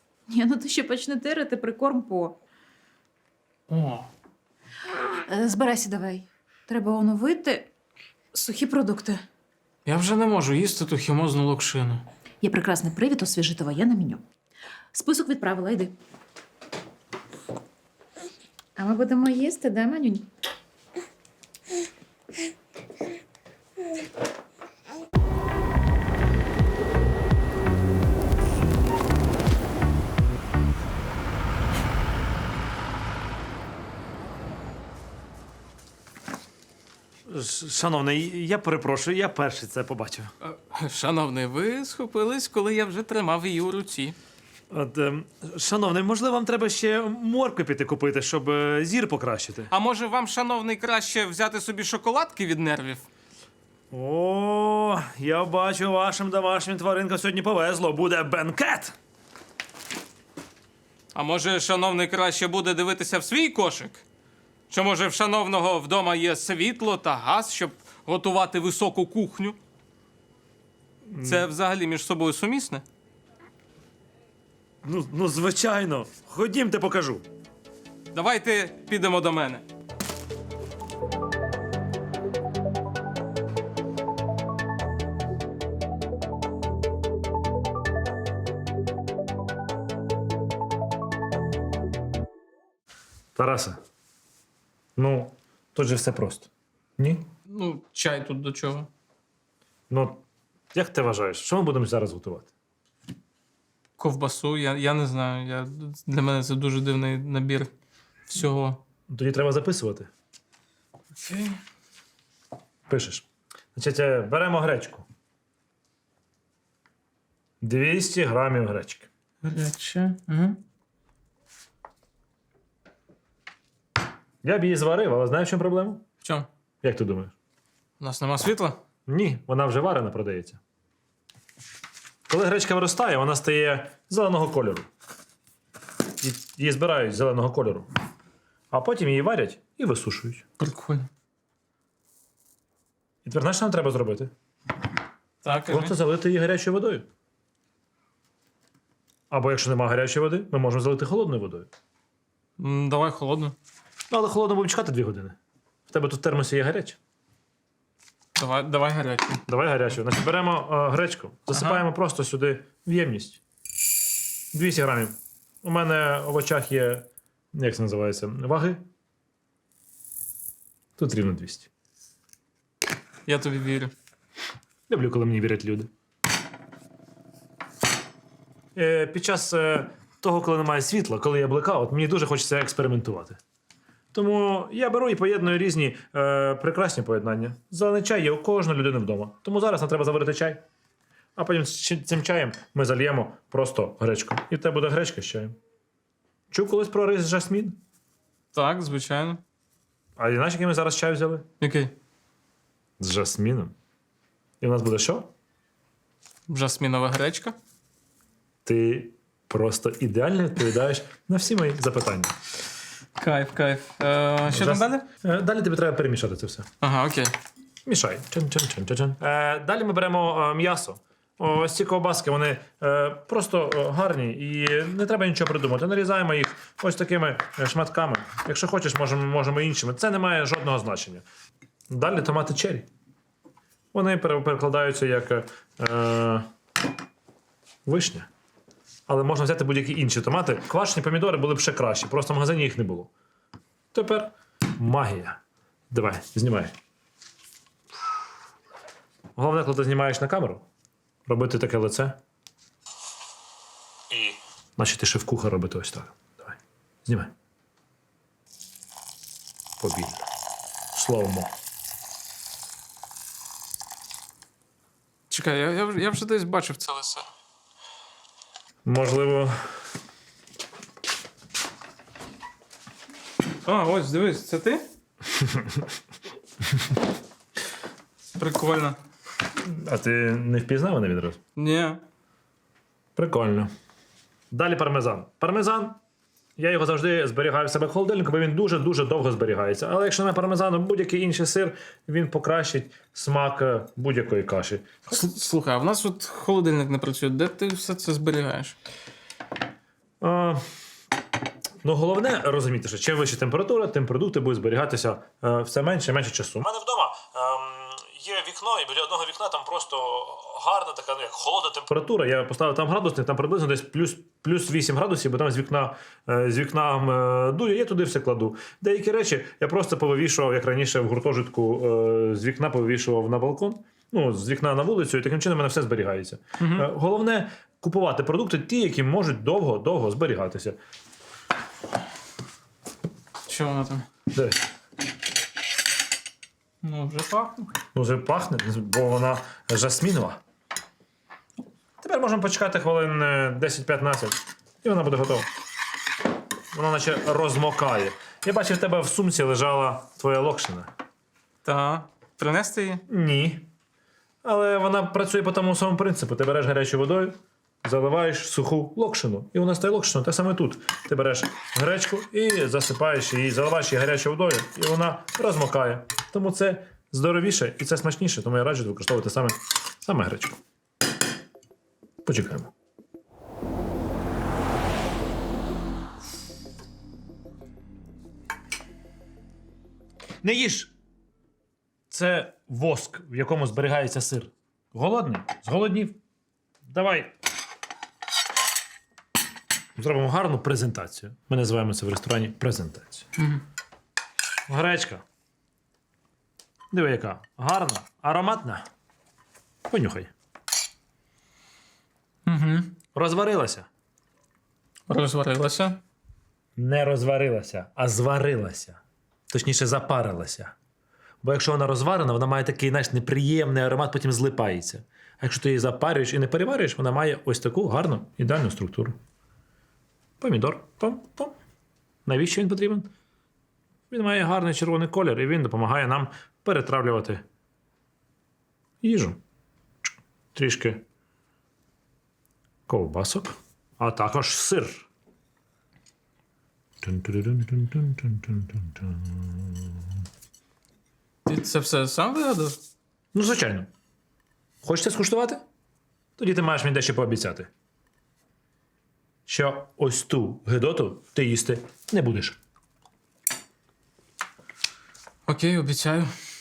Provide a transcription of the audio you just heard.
Ні, ну ти ще почне тирити прикорм по. О, Е, Збирайся давай. Треба оновити сухі продукти. я вже не можу їсти ту хімозну локшину. Є прекрасний привід освіжити воєнне меню. Список відправила, йди. А ми будемо їсти, да, Манюнь? Шановний, я перепрошую, я перший це побачив. Е, Шановний, ви схопились, коли я вже тримав її у руці. От, ем, шановний, можливо, вам треба ще моркви піти купити, щоб е, зір покращити. А може вам, шановний, краще взяти собі шоколадки від нервів? О, я бачу, вашим домашнім тваринкам сьогодні повезло. Буде бенкет. А може, шановний, краще буде дивитися в свій кошик? Чи може в шановного вдома є світло та газ, щоб готувати високу кухню? Це взагалі між собою сумісне? Ну, ну, звичайно. Ходімте, покажу. Давайте підемо до мене. Тарасе. Ну, тут же все просто. Ні? Ну, чай тут до чого? Ну, як ти вважаєш, що ми будемо зараз готувати? Ковбасу, я, я не знаю. Я, для мене це дуже дивний набір всього. Тоді треба записувати. Окей. Пишеш. Значить, е, беремо гречку. 200 грамів гречки. Гаряче. Угу. Я б її зварив, але знаєш, в чому проблема? В чому? Як ти думаєш? У нас нема світла? Ні, вона вже варена продається. Коли гречка виростає, вона стає зеленого кольору. Її збирають зеленого кольору. А потім її варять і висушують. Прикольно. І тепер знаєш, що нам треба зробити? Так, Просто залити її гарячою водою. Або якщо немає гарячої води, ми можемо залити холодною водою. М, Давай холодно. Ну, але холодно буде чекати дві години. В тебе тут в термосі є гаряче. Давай, давай гаряче. Давай гарячу. Значить, беремо е, гречку, засипаємо просто сюди в ємність. 200 грамів. У мене в очах є, як це називається, ваги. Тут рівно 200. Я тобі вірю. Люблю, коли мені вірять люди. Е, під час е, того, коли немає світла, коли є блекаут, мені дуже хочеться експериментувати. Тому я беру і поєдную різні е, прекрасні поєднання. Зелений чай є у кожної людини вдома. Тому зараз нам треба заварити чай. А потім з цим чаєм ми зальємо просто гречку. І в тебе буде гречка з чаєм. Чув колись про рис жасмін? Так, звичайно. А іначе який ми зараз чай взяли? Який? З жасміном. І в нас буде що? Жасмінова гречка. Ти просто ідеально відповідаєш на всі мої запитання. Кайф, кайф. Е, що там далі? Е, Далі тобі треба перемішати це все. Ага, окей. Мішай. Чин-чин-чин-чин-чин. Е, далі ми беремо е, м'ясо. Ось ці ковбаски, вони е, просто е, гарні і не треба нічого придумати. Нарізаємо їх ось такими е, шматками. Якщо хочеш, можемо, можемо іншими. Це не має жодного значення. Далі томати черрі. Вони пере- перекладаються як е, вишня. Але можна взяти будь-які інші томати. Квашені помідори були б ще кращі, просто в магазині їх не було. Тепер магія. Давай, знімай. Головне, коли ти знімаєш на камеру, робити таке лице. І. Наче ти шеф-кухар робити ось так. Давай. Знімай. Повільно. Словомо. Чекай, я, я, вже- я вже десь бачив це лисе. Можливо. А, ось, дивись, це ти? Прикольно. А ти не впізнав мене відразу? Ні. Прикольно. Далі пармезан. Пармезан Я його завжди зберігаю в себе в холодильнику, бо він дуже-дуже довго зберігається. Але якщо немає пармезану, будь-який інший сир, він покращить смак е, будь-якої каші. Слухай, а в нас от холодильник не працює. Де ти все це зберігаєш? А, ну, головне розуміти, що чим вища температура, тим продукти будуть зберігатися е, все менше і менше часу. У мене вдома ем, є вікно, і біля одного вікна там просто гарна така, ну як холодна температура. Я поставив там градусник, там приблизно десь плюс, плюс 8 градусів, бо там з вікна, е, з вікна е, дує, я туди все кладу. Деякі речі я просто повивішував, як раніше в гуртожитку е, з вікна повивішував на балкон. Ну, з вікна на вулицю, і таким чином в мене все зберігається. Е, Головне купувати продукти, ті, які можуть довго-довго зберігатися. Що воно там? Де? Ну, вже пахне. Ну, вже пахне, бо вона жасмінова. Тепер можемо почекати хвилин е, 10-15, і вона буде готова. Вона наче розмокає. Я бачив, в тебе в сумці лежала твоя локшина. Та. Принести її? Ні. Але вона працює по тому самому принципу. Ти береш гарячою водою, заливаєш суху локшину. І вона стає локшиною. Так само і тут. Ти береш гречку і засипаєш її, заливаєш її гарячою водою, і вона розмокає. Тому це здоровіше і це смачніше, тому я раджу використовувати саме, саме гречку. Почекаємо. Не їж! Це воск, в якому зберігається сир. Голодний? Зголоднів? Давай. Зробимо гарну презентацію. Ми називаємо це в ресторані презентацію. Гречка. Диви, яка. Гарна, ароматна. Понюхай. Угу. Розварилася. Розварилася. Не розварилася, а зварилася. Точніше, запарилася. Бо якщо вона розварена, вона має такий знаєш, неприємний аромат, потім злипається. А якщо ти її запарюєш і не переварюєш, вона має ось таку гарну ідеальну структуру. Помідор. Пом-пом. Навіщо він потрібен? Він має гарний червоний колір, і він допомагає нам перетравлювати їжу. Трішки ковбасок, а також сир. Ти це все сам вигадав? Ну, звичайно. Хочете скуштувати? Тоді ти маєш мені дещо пообіцяти. Що ось ту гидоту ти їсти не будеш. Окей, обіцяю.